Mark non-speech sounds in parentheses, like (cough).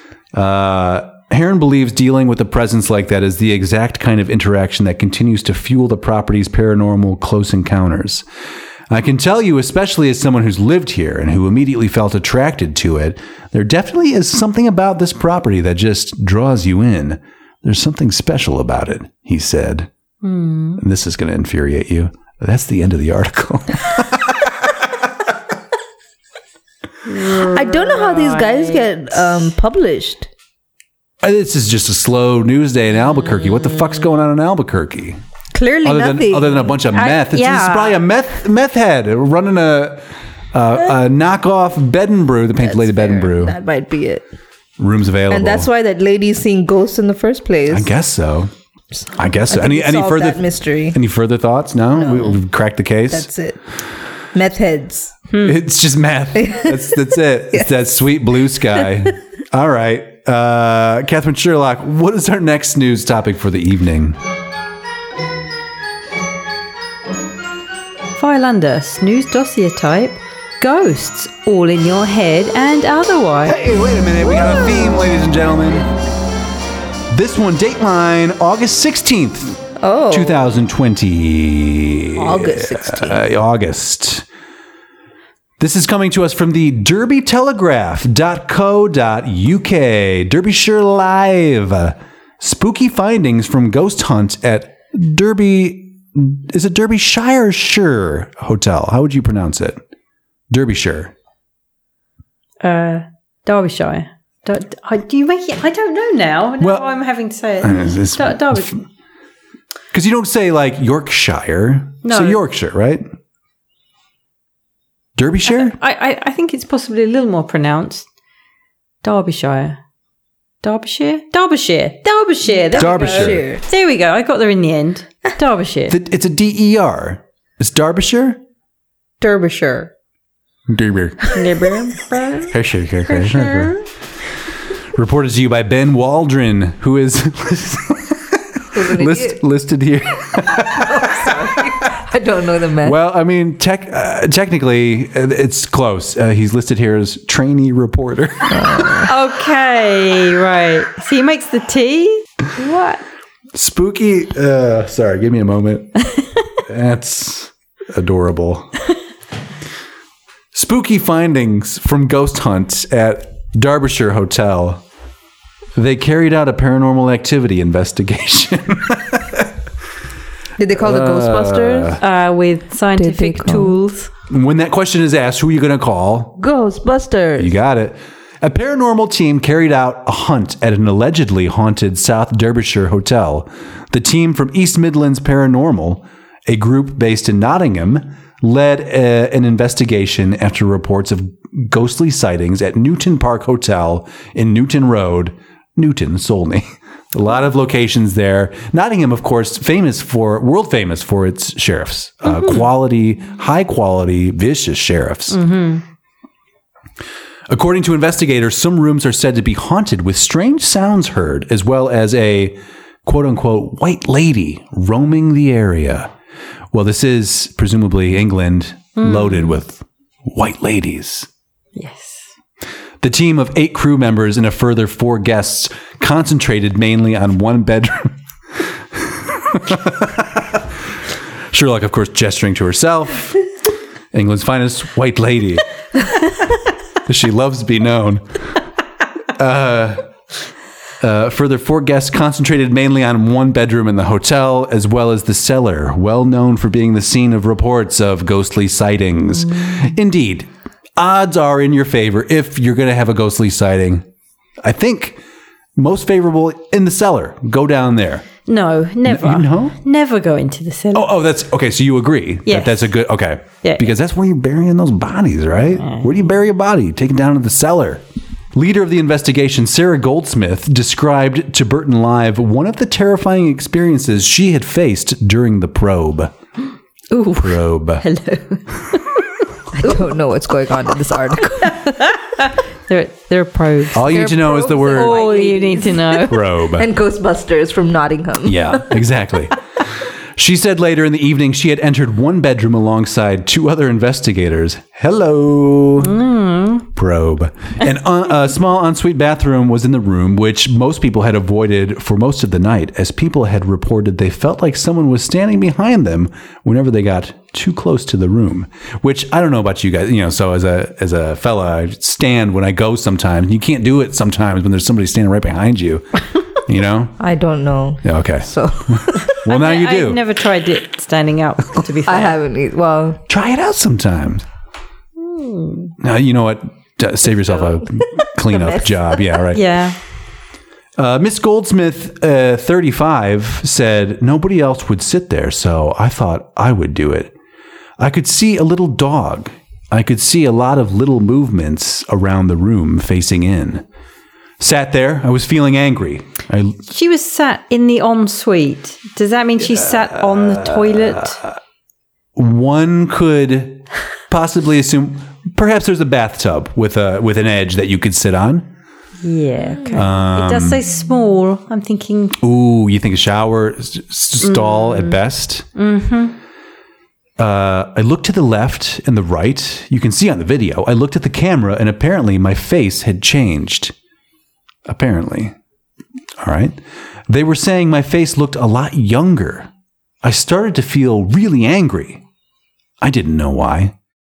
Uh, Heron believes dealing with a presence like that is the exact kind of interaction that continues to fuel the property's paranormal close encounters. I can tell you, especially as someone who's lived here and who immediately felt attracted to it, there definitely is something about this property that just draws you in. There's something special about it, he said. Hmm. And this is going to infuriate you. That's the end of the article. (laughs) I don't know how these guys get um, published. Uh, this is just a slow news day in Albuquerque. What the fuck's going on in Albuquerque? Clearly Other Hmm. nothing. than other than a bunch of meth. It's, this yeah. is probably a meth meth head running a (laughs) a, a knockoff bed and brew, the painted lady bed and brew. that might be it. Rooms available. And that's why that lady's seeing ghosts in the first place. I guess so. I guess so. any we any solved further that mystery. Any further thoughts? No, We, have cracked the case. That's it. Meth heads. It's just math. That's that's it. It's that sweet blue sky. All right. Uh, Catherine Sherlock, what is our next news topic for the evening? Philander, snooze dossier type, ghosts, all in your head and otherwise. Hey, wait a minute. We got a theme, ladies and gentlemen. This one, Dateline, August 16th, Oh. 2020. August 16th. Uh, August. This is coming to us from the derbytelegraph.co.uk. Derbyshire Live. Spooky findings from ghost hunt at Derby. Is it Derbyshire Sure Hotel? How would you pronounce it? Derbyshire. Uh, Derbyshire. Do, I- do you make it? I don't know now. Now Well- I'm having to say it. Uh, this- Der- Derby- Because you don't say like Yorkshire. No. So Yorkshire, right? Derbyshire? I, I, I think it's possibly a little more pronounced. Derbyshire. Derbyshire? Derbyshire. Derbyshire. There, Derbyshire. there we go. I got there in the end. (laughs) Derbyshire. Th- It's a D E R. It's Derbyshire. Derbyshire. Derbyshire. (laughs) Reported to you by Ben Waldron, who is (laughs) list, listed here. (laughs) I don't know the man. Well, I mean, tech, uh, technically, uh, it's close. Uh, he's listed here as trainee reporter. (laughs) okay, right. So he makes the tea. What? Spooky. Uh, sorry, give me a moment. That's adorable. Spooky findings from ghost hunts at Derbyshire Hotel. They carried out a paranormal activity investigation. (laughs) Did they call the Ghostbusters? Uh, with scientific come? tools. when that question is asked, who are you going to call? Ghostbusters. You got it. A paranormal team carried out a hunt at an allegedly haunted South Derbyshire hotel. The team from East Midlands Paranormal, a group based in Nottingham, led uh, an investigation after reports of ghostly sightings at Newton Park Hotel in Newton Road, Newton, Solney. (laughs) A lot of locations there. Nottingham, of course, famous for world famous for its sheriffs, uh, quality, high quality, vicious sheriffs. According to investigators, some rooms are said to be haunted with strange sounds heard, as well as a quote unquote white lady roaming the area. Well, this is presumably England loaded with white ladies. Yes. The team of eight crew members and a further four guests concentrated mainly on one bedroom. Sherlock, of course, gesturing to herself. England's finest white lady she loves to be known. Uh, uh, further, four guests concentrated mainly on one bedroom in the hotel, as well as the cellar, well known for being the scene of reports of ghostly sightings. Indeed, odds are in your favor if you're going to have a ghostly sighting. I think most favorable in the cellar. Go down there. No, never. you know? Never go into the cellar. Oh, oh, that's okay. So you agree Yes. that that's a good okay. Yeah. Because that's where you're burying those bodies, right? Where do you bury a body? Take it down to the cellar. Leader of the investigation, Sarah Goldsmith, described to Burton Live one of the terrifying experiences she had faced during the probe. Ooh. Probe. I don't know what's going on in this article. Oh. They're, they're probes. All you need to know is the word All you need to know. probe. and Ghostbusters from Nottingham. Yeah, exactly. she said later in the evening she had entered one bedroom alongside two other investigators. Hello. Probe. An un- a small ensuite bathroom was in the room, which most people had avoided for most of the night, as people had reported they felt like someone was standing behind them whenever they got too close to the room. Which I don't know about you guys, you know. So as a as a fella, I stand when I go sometimes. You can't do it sometimes when there's somebody standing right behind you. You know? I don't know. Yeah, okay. So (laughs) Well, now (laughs) you do. I've never tried it standing up, (laughs) to be fair. I haven't. e- Well, Try it out sometimes. Now you know what. D- Save yourself a cleanup job. Yeah, (laughs) right. Yeah. Uh, Miss Goldsmith, uh, 35, said nobody else would sit there, so I thought I would do it. I could see a little dog. I could see a lot of little movements around the room facing in. Sat there. I was feeling angry. I She was sat in the ensuite. Does that mean she sat on the toilet? one could possibly assume perhaps there's a bathtub with a with an edge that you could sit on. Yeah. Okay. it does say small. I'm thinking Um, Ooh, you think a shower s- s- stall at best? Mm-hmm. Uh, I looked to the left and the right. You can see on the video. I looked at the camera, and apparently my face had changed. Apparently, all right. They were saying my face looked a lot younger. I started to feel really angry. I didn't know why.